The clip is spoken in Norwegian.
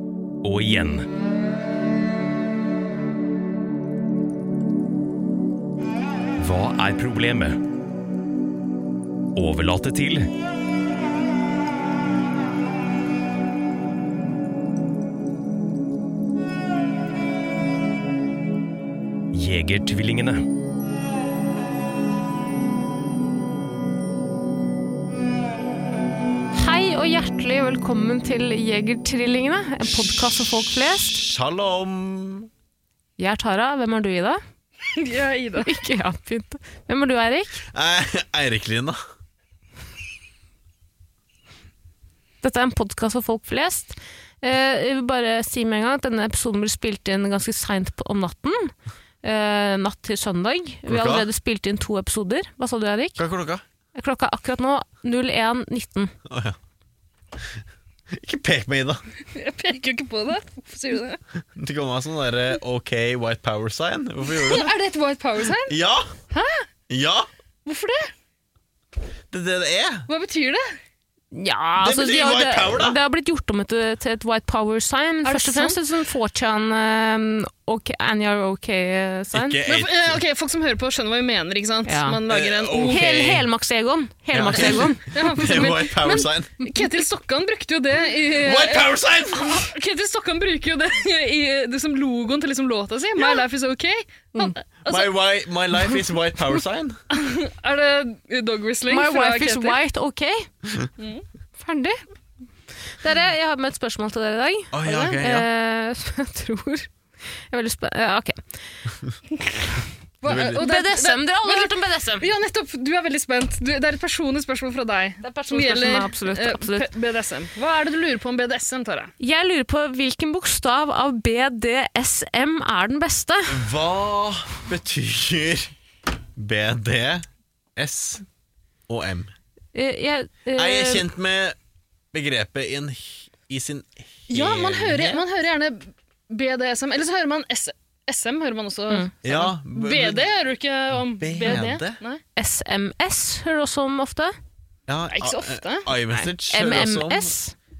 og igjen. Hva er problemet? Overlate til Jegertvillingene. Hei og hjertelig velkommen til Jegertrillingene, en podkast for folk flest. Shalom! Jeg er Tara, hvem er du, Ida? Jeg er Ida. Ikke jeg, pynt. Hvem er du, Eirik? Eh, Eirik Lina. Dette er en podkast for folk flest. Eh, jeg vil bare si med en gang at denne episoden blir spilt inn ganske seint om natten. Eh, natt til søndag. Vi har Klokka? allerede spilt inn to episoder. Hva sa du, Eirik? Hva er klokka? Klokka er akkurat nå 01.19. Å ja. Ikke pek meg, Ida. Jeg peker jo ikke på det. Hvorfor sier du det? Du kom med sånn derre OK white power-sign. Hvorfor gjorde du det? Er det et white power-sign? Ja! Ja! Hvorfor det? Det er det det er. Hva betyr det? Ja, Det altså, betyr har- white power, da. Det har blitt gjort om et, til et white power-sign. det Først og fremst et sånn 4chan um, ok, Annie are OK-sign. Ikke Men, eight. eh, ok, Folk som hører på, skjønner hva vi mener. ikke sant? Ja. Man lager en Eh, ok. Hel, Helmaks-Egon. Helmaks-Egon. Ja, Det for er eksempel. white power-sign. Men Ketil Stokkan brukte jo det i eh, White power-sign! Ketil Stokkan bruker jo det i eh, det som logoen til liksom låta si. My life is ok. Mm. Han, My, altså, wi- my life is white power-sign. er det dog whistling My fra wife is Ketil? Mm. white, OK? Ferdig. Dere, jeg har med et spørsmål til dere i dag. Å, ja, ok, ja. Eh, som jeg tror Jeg er veldig spen... eh, ok. Hva, Det er veldig- og det er- BDSM. Dere har Men- aldri hørt om BDSM? Ja, nettopp! Du er veldig spent. Du, det er et personlig spørsmål fra deg. Det er Som personlig gjelder spørsmål, absolutt, eh, absolutt. P- BDSM. Hva er det du lurer på om BDSM, Tara? Jeg lurer på hvilken bokstav av BDSM er den beste? Hva betyr BD, S og M? Eh, jeg, eh, Er jeg kjent med begrepet i, en, h- i sin helhet? Ja, man hører, man hører gjerne BDSM. Eller så hører man S SM. hører man også Mm. Ja, b- BD hører du ikke om BD? BD? Nei. SMS hører du også om ofte. ja, Nei, ikke så ofte. I- iMessage hører jeg også om. MMS.